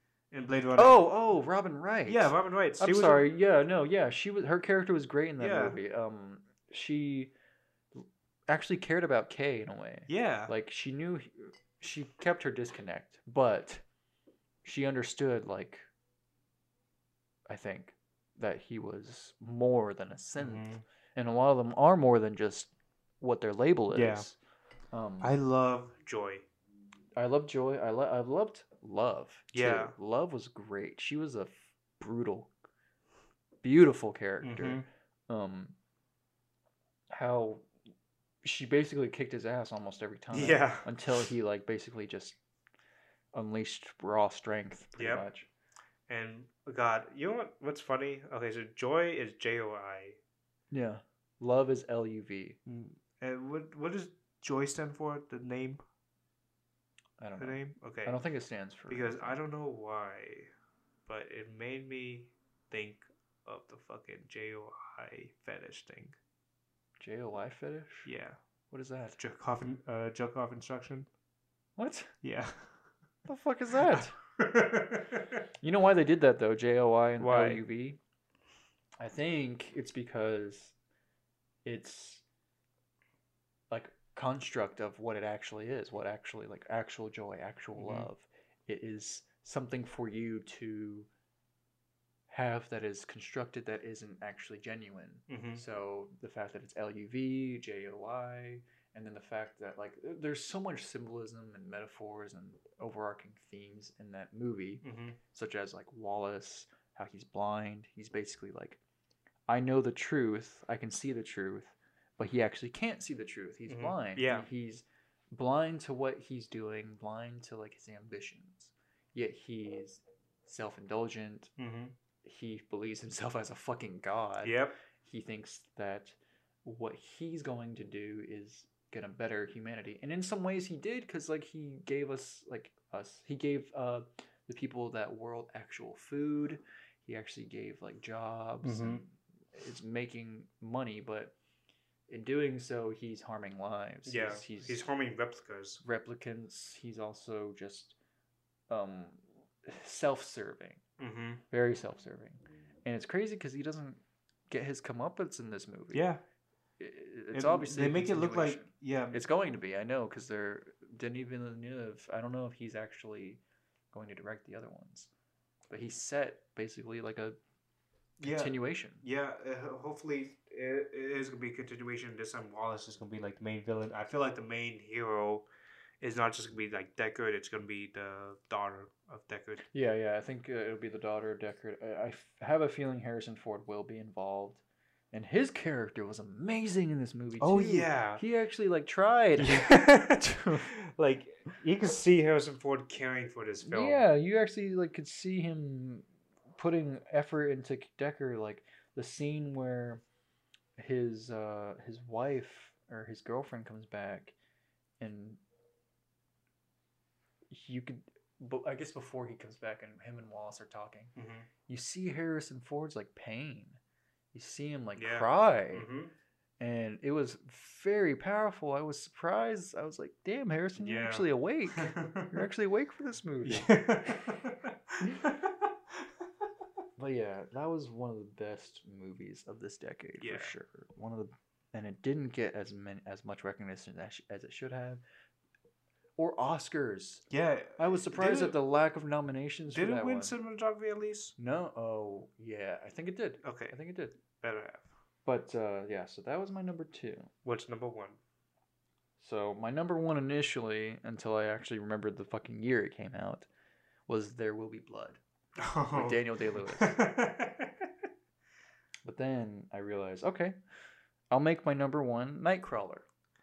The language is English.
in Blade Runner. Oh, oh, Robin Wright. yeah, Robin Wright. She I'm was a- sorry. Yeah, no, yeah. She was her character was great in that Yeah. movie. Um, she actually cared about Kay in a way. yeah. Like she knew he- she kept her disconnect, but she understood like I think that he was more than a synth, Mhm. and a lot of them are more than just what their label is. Yeah. Um, I love Joy. I love Joy. I lo- I loved Love. too. Yeah. Love was great. She was a f- brutal, beautiful character. Mhm. Um, how she basically kicked his ass almost every time. Yeah. Until he like basically just unleashed raw strength, pretty Yep. much. And God, you know what? What's funny? Okay, so Joy is J O I. Yeah. Love is L U V. And what what does Joy stand for? The name? I don't The know. name? Okay. I don't think it stands for because. I don't know why, but it made me think of the fucking J O I fetish thing. J O I fetish. Yeah, What is that? jerk off, in, uh, jerk off instruction. What? Yeah. The fuck is that? You know why they did that though? J O I and Why? L U V. I think it's because it's like construct of what it actually is, what actually like actual joy, actual Mhm. love. It is something for you to have that is constructed that isn't actually genuine. Mhm. So the fact that it's L U V, J O I, and then the fact that like there's so much symbolism and metaphors and overarching themes in that movie Mhm. such as like Wallace, how he's blind. He's basically like, I know the truth, I can see the truth, but he actually can't see the truth. He's Mhm. blind. Yeah. he's blind to what he's doing, blind to like his ambitions. Yet he's self indulgent. Mhm. He believes himself as a fucking god. Yep. He thinks that what he's going to do is gonna better humanity. And in some ways he did, because like he gave us like us he gave uh the people of that world actual food. He actually gave like jobs Mhm. and is making money, but in doing so he's harming lives. Yeah. He's, He's, he's harming replicas. replicants. He's also just um self-serving, Mm-hmm. very self-serving, and it's crazy because he doesn't get his comeuppance in this movie. Yeah. It's And obviously they make it look like. Yeah. it's going to be. I know because they're Denis Villeneuve. I don't know if he's actually going to direct the other ones, but he set basically like a yeah. continuation. Yeah, uh, hopefully it, it is gonna be a continuation. This time Wallace is gonna be like the main villain. I feel like the main hero is not just gonna be like Deckard. It's gonna be the daughter of Deckard. Yeah, yeah. I think uh, it'll be the daughter of Deckard. I, I f- have a feeling Harrison Ford will be involved, and his character was amazing in this movie. Oh too. yeah. he actually like tried. like you can see Harrison Ford caring for this film. Yeah, you actually like could see him putting effort into Decker, like the scene where his uh his wife or his girlfriend comes back, and you could, but I guess before he comes back and him and Wallace are talking, hmm you see Harrison Ford's like pain. You see him like Yeah. cry, hmm and it was very powerful. I was surprised. I was like, "Damn, Harrison, you're actually awake. You're actually awake for this movie." But yeah, that was one of the best movies of this decade Yeah. for sure. One of the, and it didn't get as many as much recognition as, as it should have, or Oscars. yeah. I was surprised Did at it- the lack of nominations for that. Did it win one. cinematography at least? No, oh yeah, I think it did. Okay, I think it did. better have. But uh, yeah, so that was my number two. What's number one? So my number one initially, until I actually remembered the fucking year it came out, was There Will Be Blood with Daniel Day Lewis. But then I realized, okay, I'll make my number one Nightcrawler